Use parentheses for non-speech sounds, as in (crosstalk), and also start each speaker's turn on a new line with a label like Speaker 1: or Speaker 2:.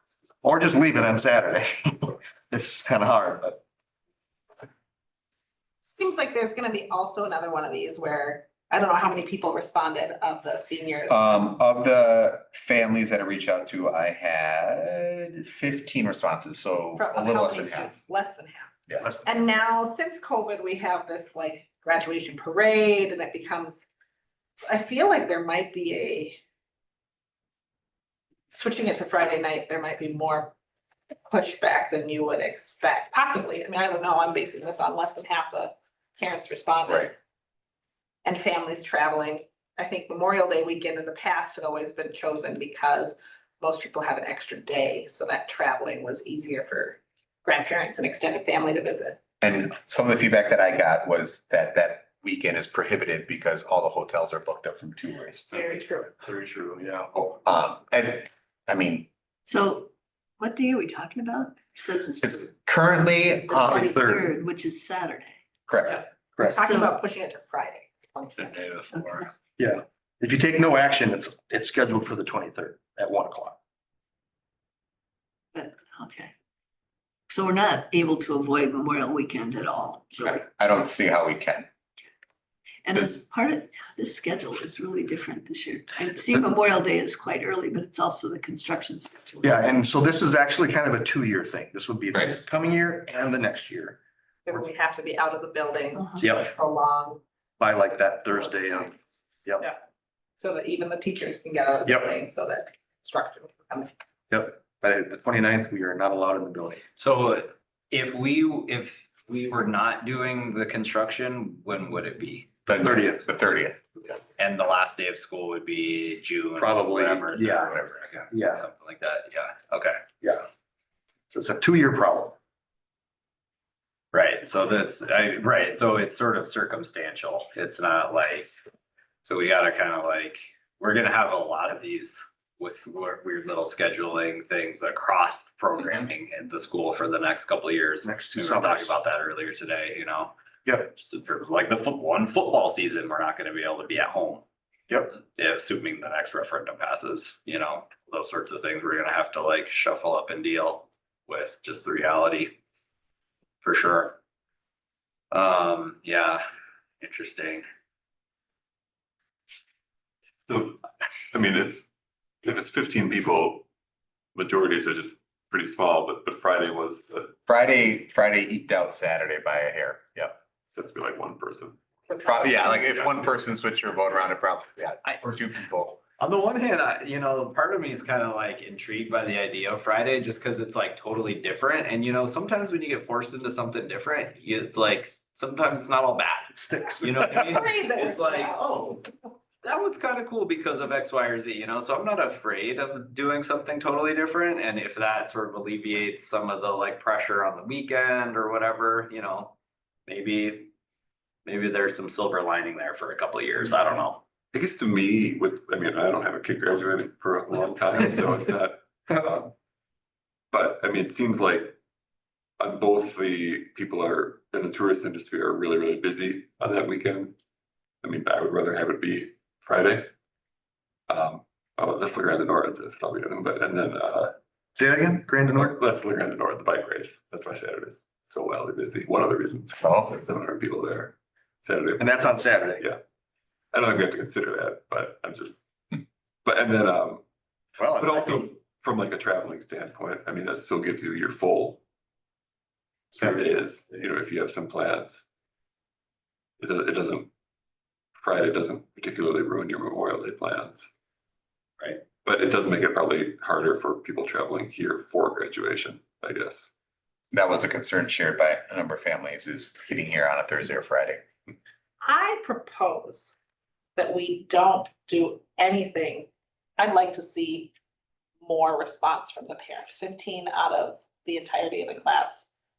Speaker 1: or just leave it on Saturday. (laughs) It's kind of hard, but
Speaker 2: Seems like there's gonna be also another one of these where, I don't know how many people responded of the seniors.
Speaker 3: Um, of the families that I reached out to, I had fifteen responses, so
Speaker 2: from-
Speaker 3: a
Speaker 2: of how
Speaker 3: little less
Speaker 2: many
Speaker 3: than half.
Speaker 2: students- Less than half.
Speaker 3: Yeah.
Speaker 1: less
Speaker 2: And now, since COVID, we have this like graduation parade and it becomes, I feel like there might be a switching it to Friday night, there might be more pushback than you would expect, possibly. I mean, I don't know, I'm basing this on less than half the parents responding.
Speaker 3: Right.
Speaker 2: and families traveling. I think Memorial Day weekend in the past had always been chosen because most people have an extra day, so that traveling was easier for grandparents and extended family to visit.
Speaker 3: And some of the feedback that I got was that that weekend is prohibitive because all the hotels are booked up from tourists.
Speaker 2: Very true.
Speaker 1: very true, yeah.
Speaker 3: Oh, Um, and, I mean,
Speaker 4: So what day are we talking about? It Says it's
Speaker 3: it's currently,
Speaker 4: the
Speaker 1: uh,
Speaker 3: um,
Speaker 4: twenty-third, which is Saturday.
Speaker 3: correct,
Speaker 2: Talking
Speaker 4: So-
Speaker 2: about pushing it to Friday, twenty second.
Speaker 1: day
Speaker 4: Okay.
Speaker 1: Yeah, if you take no action, it's, it's scheduled for the twenty-third at one o'clock.
Speaker 4: But, okay. So we're not able to avoid Memorial Weekend at all, really.
Speaker 3: I I don't see how we can.
Speaker 4: And as part of, this schedule is really different this year. I see Memorial Day is quite early, but it's also the construction schedule.
Speaker 1: Yeah, and so this is actually kind of a two-year thing. This would be this
Speaker 3: Right.
Speaker 1: coming year and the next year.
Speaker 2: Because we have to be out of the building
Speaker 4: Uh-huh.
Speaker 1: Yep,
Speaker 2: for long.
Speaker 1: by like that Thursday. um, Yep.
Speaker 2: Yeah. So that even the teachers can get out of the
Speaker 1: Yep.
Speaker 2: building so that structure. can come
Speaker 1: By the 29th, we are not allowed in the building.
Speaker 5: So if we, if we were not doing the construction, when would it be?
Speaker 3: The
Speaker 1: 30th.
Speaker 3: The thirtieth.
Speaker 5: And the last day of school would be June.
Speaker 1: Probably,
Speaker 5: whatever, third,
Speaker 1: yeah.
Speaker 5: whatever, okay,
Speaker 1: Yeah,
Speaker 5: Something like that, yeah, okay,
Speaker 1: so it's a two-year problem.
Speaker 5: right, so that's, I, right, so it's sort of circumstantial, it's not like. So we gotta kind of like, we're gonna have a lot of these with weird little scheduling things across programming at the school for the next couple of years.
Speaker 1: Next two
Speaker 5: We were talking
Speaker 1: summers.
Speaker 5: about that earlier today, you know?
Speaker 1: Yep.
Speaker 5: Just in terms of like the foot, one football season, we're not gonna be able to be at home.
Speaker 1: Yep.
Speaker 5: Yeah, Assuming the next referendum passes, you know, those sorts of things, we're gonna have to like shuffle up and deal with just the reality. For sure. Um, yeah, interesting.
Speaker 6: So, I mean, it's, if it's fifteen people, majorities are just pretty small, but, but Friday was, uh,
Speaker 3: Friday, Friday eked out Saturday by a hair, yep.
Speaker 6: that's be like one person.
Speaker 2: with.
Speaker 3: Pro- yeah, like if one person switched your vote around, it probably, yeah, or two people.
Speaker 5: On the one hand, I, you know, part of me is kind of like intrigued by the idea of Friday just because it's like totally different. And you know, sometimes when you get forced into something different, you- it's like s- sometimes it's not all bad.
Speaker 1: It sticks.
Speaker 5: You know what I
Speaker 1: (laughs)
Speaker 5: mean?
Speaker 2: Parade that
Speaker 5: It's
Speaker 2: we're
Speaker 5: like,
Speaker 2: out.
Speaker 5: oh, that one's kind of cool because of X, Y, or Z, you know? So I'm not afraid of doing something totally different. And if that sort of alleviates some of the like pressure on the weekend or whatever, you know, maybe, maybe there's some silver lining there for a couple of years. I don't know.
Speaker 6: I guess to me, with, I mean, I don't have a kid graduating for a long time, so it's not, um, but, I mean, it seems like on both the people are, in the tourist industry are really, really busy on that weekend. I mean, I would rather have it be Friday. Um, oh, let's look around the north, it's probably, but, and then, uh,
Speaker 1: Say that again, Grandin Orton?
Speaker 6: Let's look around the north, the bike race. That's why Saturday's so wildly busy. One of the reasons,
Speaker 3: Oh.
Speaker 6: seven hundred people there Saturday.
Speaker 1: And that's on Saturday.
Speaker 6: I don't think we have to consider that, but I'm just, but and then, um,
Speaker 1: Well,
Speaker 6: but also from like a traveling standpoint, I mean, that still gives you your full. It
Speaker 1: Saturday.
Speaker 6: is, you know, if you have some plans. It doesn't, it doesn't, Friday doesn't particularly ruin your Memorial Day plans.
Speaker 5: Right.
Speaker 6: But it does make it probably harder for people traveling here for graduation, I guess.
Speaker 3: That was a concern shared by a number of families is getting here on a Thursday or Friday.
Speaker 2: I propose that we don't do anything. I'd like to see more response from the parents, fifteen out of the entirety of the class.